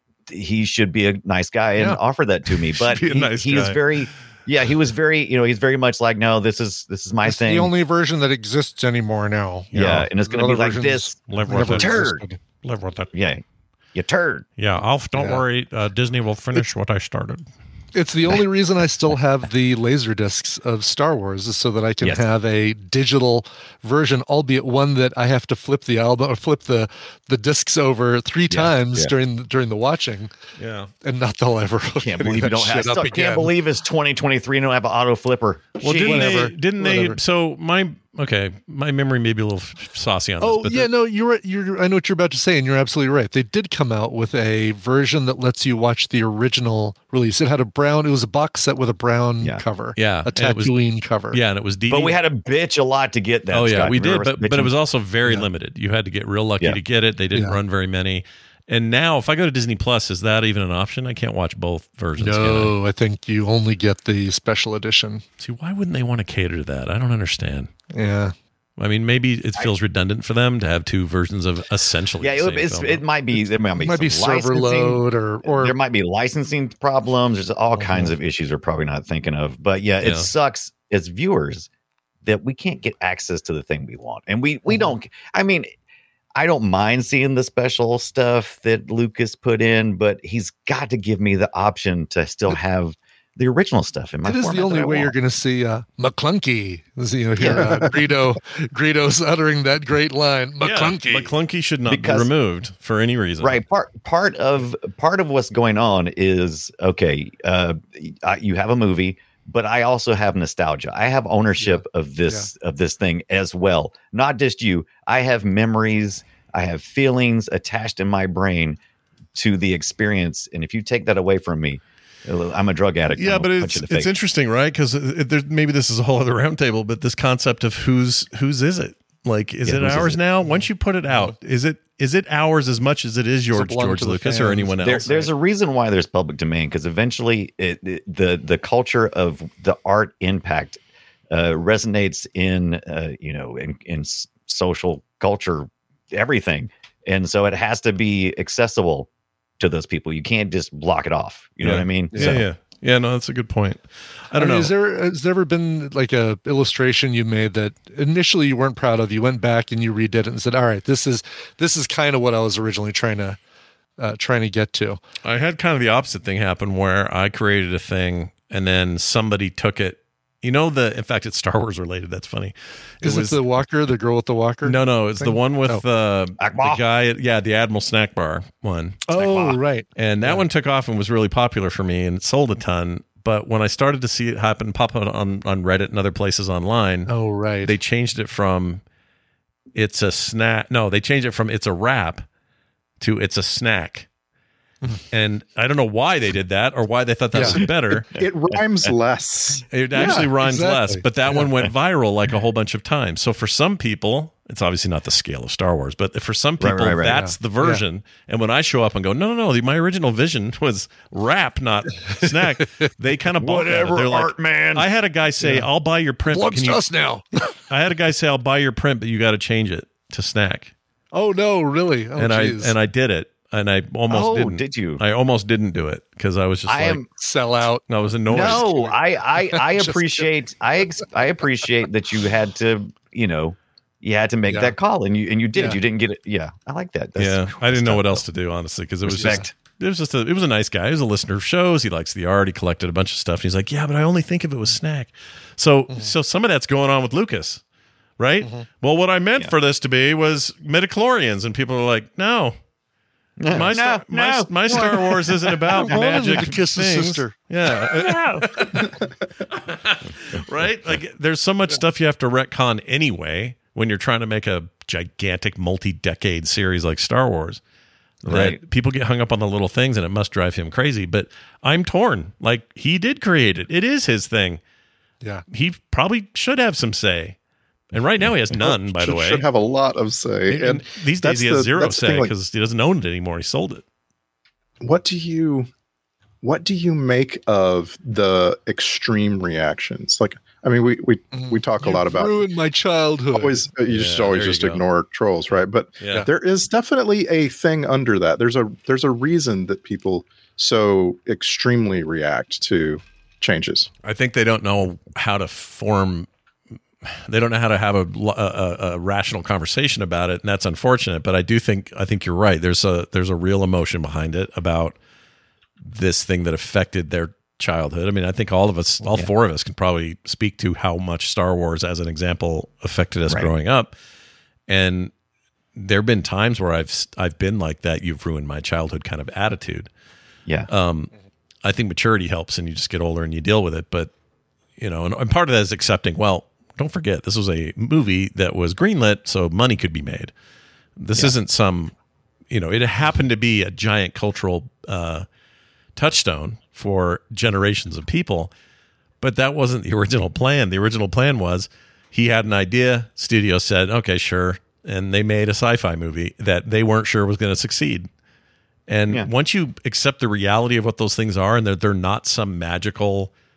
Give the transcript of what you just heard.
he should be a nice guy and Yeah. offer that to me. But he, nice he is very. Yeah, he was very, you know, he's very much like, no, this is this is my it's thing. the only version that exists anymore now. Yeah, know. and it's gonna The be like this. Live with never it. Turd. existed. Live with it. Yeah, you turd. Yeah, I'll don't Yeah. worry. Uh, Disney will finish what I started. It's the only reason I still have the laser discs of Star Wars is so that I can Yes. have a digital version, albeit one that I have to flip the album or flip the the discs over three times yeah. during the, during the watching, Yeah. and not they'll ever. Can't believe you don't have. Still can't believe it's 2023 and don't have an auto flipper. Well, Jeez. didn't whatever. they? Didn't they? So my okay, my memory may be a little saucy on this. Oh but yeah, the- no, you're right. You're. I know what you're about to say, and you're absolutely right. They did come out with a version that lets you watch the original release. It had a brown. It was a box set with a brown Yeah. cover. Yeah, a and was- Tatooine cover. yeah, and it was DVD. But we had to bitch a lot to get that. oh yeah, Scott. we did, but but it was also very Yeah. limited. You had to get real lucky Yeah. to get it. They didn't Yeah. run very many. And now, if I go to Disney Plus, is that even an option? I can't watch both versions. can I? No, I think you only get the special edition. See, why wouldn't they want to cater to that? I don't understand. Yeah. I mean, maybe it feels redundant for them to have two versions of essentially. yeah, the it, same it's, film. it might be there might be, It might be server load or or there might be licensing problems. There's all kinds of issues we're probably not thinking of. But yeah, it Yeah. sucks as viewers that we can't get access to the thing we want, and we we Mhm. don't. I mean, I don't mind seeing the special stuff that Lucas put in, but he's got to give me the option to still have the original stuff in my. it is the only way you're going to see uh, Maclunkey. You know, hear uh, Greedo, Greedo's uttering that great line. Yeah, Maclunkey. Maclunkey should not Because- be removed for any reason. Right. Part part of part of what's going on is okay. Uh, I, you have a movie, but I also have nostalgia. I have ownership of this of this thing as well. Not just you. I have memories. I have feelings attached in my brain to the experience, and if you take that away from me, I'm a drug addict. Yeah, I'm but it's punch you in the it's interesting, right? Because maybe this is a whole other roundtable, but this concept of whose whose is it? Like, is Yeah, it whose is ours it? now? Once you put it out, is it is it ours as much as it is George belong George Lucas or fans. anyone There, else? there's a reason why there's public domain because eventually it, it- the the culture of the art impact uh, resonates in uh, you know in, in social culture everything, and so it has to be accessible to those people. You can't just block it off. You know Yeah. what I mean? yeah, yeah, yeah. No, that's a good point. I don't mean, know. Is there has there ever been like a illustration you made that initially you weren't proud of? You went back and you redid it and said, "All right, this is this is kind of what I was originally trying to uh, trying to get to." I had kind of the opposite thing happen where I created a thing and then somebody took it. You know the in fact it's Star Wars related. That's funny. Is it, the walker, the girl with the walker? no no it's the one with Oh. uh, the Ackbar. guy yeah the Admiral Snack Bar one. Oh, right. And that Yeah. one took off and was really popular for me and it sold a ton. But when I started to see it happen, pop out on, on Reddit and other places online, Oh, right. they changed it from it's a snack. No, they changed it from it's a wrap to it's a snack. And I don't know why they did that or why they thought that Yeah. was better. It rhymes less. It actually rhymes less, but that one went viral like a whole bunch of times. So for some people, it's obviously not the scale of Star Wars, but for some people, right, right, that's the version. And when I show up and go, no, no, no, my original vision was rap, not snack. They kind of Whatever, They're like, art man. I had a guy say, "I'll buy your print." but Belongs Can to you, us now. I had a guy say, "I'll buy your print, but you got to change it to snack." oh no, really? Oh, and geez. I and I did it, and I almost oh, didn't. did you? I almost didn't do it because I was just I like, am sell out. I was annoyed. no. I I I appreciate I ex, I appreciate that you had to you know you had to make Yeah. that call and you and you did. Yeah. You didn't get it. Yeah, I like that. That's- yeah, I didn't know what else to do honestly because it was just it was just a it was a nice guy. He was a listener of shows. He likes the art. He collected a bunch of stuff. And he's like, yeah, but I only think of it was snack. So Mm-hmm. so some of that's going on with Lucas, right? Well, what I meant for this to be was midichlorians, and people are like, no. Though. My, no, Star, my, no. my Star Wars isn't about I wanted magic to kiss his sister. Yeah, right? Like there's so much stuff you have to retcon anyway when you're trying to make a gigantic multi-decade series like Star Wars. That Right. people get hung up on the little things and it must drive him crazy. But I'm torn. Like he did create it. It is his thing. Yeah. He probably should have some say. And right now he has none, by the way. should have a lot of say. and And these days he has the- zero say thing, like- because he doesn't own it anymore. He sold it. what do you what do you make of the extreme reactions like i mean we we, we talk a lot about ruined my childhood. always uh, you just always you just go. ignore trolls right but Yeah. there is definitely a thing under that there's a there's a reason that people so extremely react to changes I think they don't know how to form. They don't know how to have a, a, a rational conversation about it, and that's unfortunate. But I do think I think you're right. There's a there's a real emotion behind it about this thing that affected their childhood. I mean, I think all of us, all four of us, can probably speak to how much Star Wars, as an example, affected us Right. growing up. And there have been times where I've I've been like that. You've ruined my childhood kind of attitude. Yeah. Um, I think maturity helps, and you just get older and you deal with it. But you know, and, and part of that is accepting. Well, don't forget, this was a movie that was greenlit, so money could be made. This isn't some, you know, it happened to be a giant cultural uh, touchstone for generations of people, but that wasn't the original plan. The original plan was he had an idea, studio said, okay, sure, and they made a sci-fi movie that they weren't sure was going to succeed. And Yeah. once you accept the reality of what those things are, and they're they're not some magical,